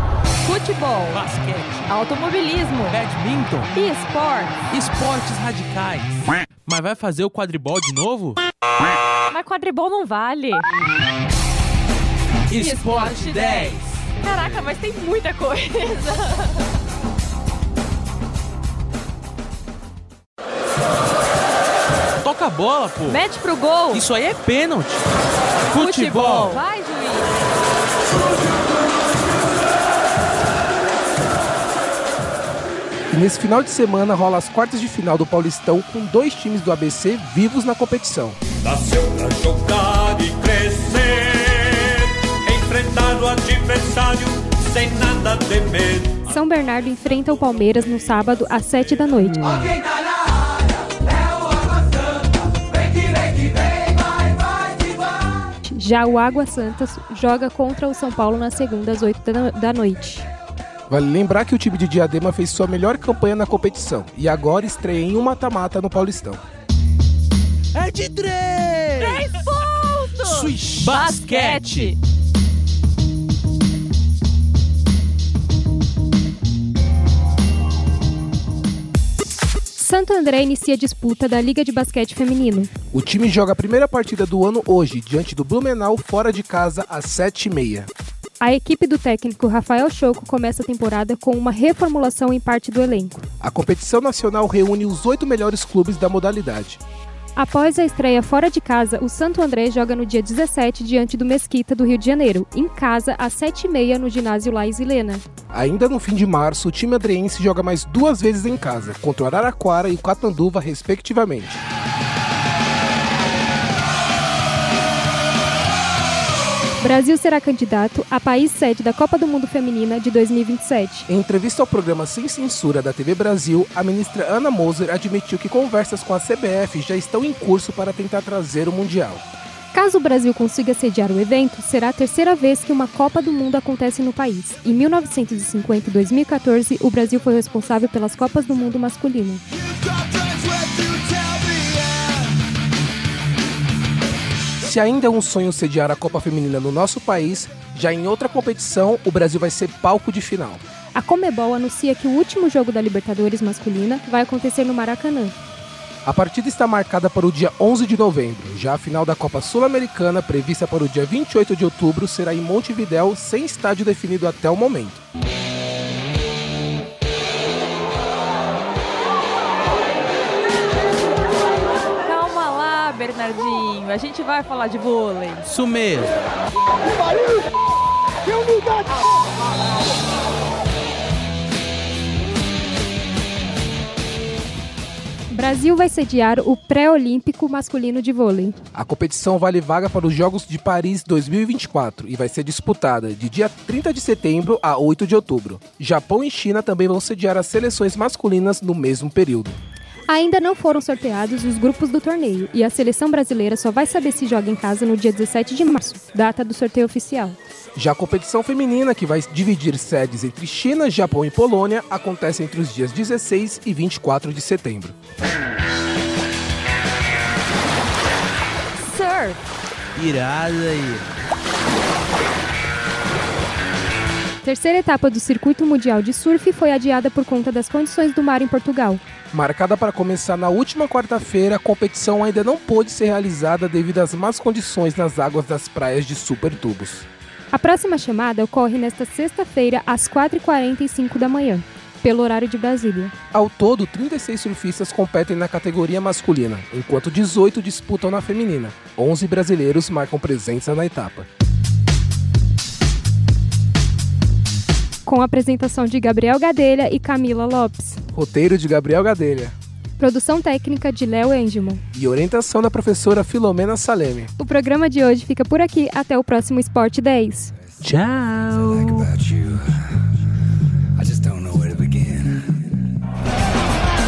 Futebol, basquete, automobilismo badminton, e esportes. esportes radicais. Mas vai fazer o quadribol de novo? Mas quadribol não vale. Esporte 10. Caraca, mas tem muita coisa. Toca a bola, pô. Mete pro gol. Isso aí é pênalti. Futebol. é Vai, juiz. E nesse final de semana rola as quartas de final do Paulistão com dois times do ABC vivos na competição. Nasceu pra jogar e crescer, enfrentar o adversário sem nada temer. São Bernardo enfrenta o Palmeiras no sábado às 7 da noite. Já o Água Santa joga contra o São Paulo na segunda às 8 da- da noite. Vale lembrar que o time de Diadema fez sua melhor campanha na competição e agora estreia em um mata-mata no Paulistão. É de três. Três pontos. Swish. Basquete. Santo André inicia disputa da Liga de Basquete Feminino. O time joga a primeira partida do ano hoje, diante do Blumenau, fora de casa, às 7h30. A equipe do técnico Rafael Choco começa a temporada com uma reformulação em parte do elenco. A competição nacional reúne os oito melhores clubes da modalidade. Após a estreia fora de casa, o Santo André joga no dia 17 diante do Mesquita do Rio de Janeiro, em casa às 7h30 no ginásio Lais Helena. Ainda no fim de março, o time adreense joga mais duas vezes em casa, contra o Araraquara e o Catanduva, respectivamente. Brasil será candidato a país sede da Copa do Mundo Feminina de 2027. Em entrevista ao programa Sem Censura da TV Brasil, a ministra Ana Moser admitiu que conversas com a CBF já estão em curso para tentar trazer o Mundial. Caso o Brasil consiga sediar o evento, será a terceira vez que uma Copa do Mundo acontece no país. Em 1950 e 2014, o Brasil foi responsável pelas Copas do Mundo masculino. Se ainda é um sonho sediar a Copa Feminina no nosso país, já em outra competição, o Brasil vai ser palco de final. A Comebol anuncia que o último jogo da Libertadores masculina vai acontecer no Maracanã. A partida está marcada para o dia 11 de novembro. Já a final da Copa Sul-Americana, prevista para o dia 28 de outubro, será em Montevidéu, sem estádio definido até o momento. Calma lá, Bernardinho. A gente vai falar de vôlei. Isso mesmo. Brasil vai sediar o pré-olímpico masculino de vôlei. A competição vale vaga para os Jogos de Paris 2024 e vai ser disputada de dia 30 de setembro a 8 de outubro. Japão e China também vão sediar as seleções masculinas no mesmo período. Ainda não foram sorteados os grupos do torneio e a seleção brasileira só vai saber se joga em casa no dia 17 de março, data do sorteio oficial. Já a competição feminina, que vai dividir sedes entre China, Japão e Polônia, acontece entre os dias 16 e 24 de setembro. Surf. Irada aí. Terceira etapa do Circuito Mundial de Surf foi adiada por conta das condições do mar em Portugal. Marcada para começar na última quarta-feira, a competição ainda não pôde ser realizada devido às más condições nas águas das praias de Supertubos. A próxima chamada ocorre nesta sexta-feira, às 4h45 da manhã, pelo horário de Brasília. Ao todo, 36 surfistas competem na categoria masculina, enquanto 18 disputam na feminina. 11 brasileiros marcam presença na etapa. Com a apresentação de Gabriel Gadelha e Camila Lopes. Roteiro de Gabriel Gadelha Produção técnica de Léo Engelman. e orientação da professora Filomena Saleme. O programa de hoje fica por aqui. Até o próximo Esporte 10. Tchau. about you. I just don't know where to begin.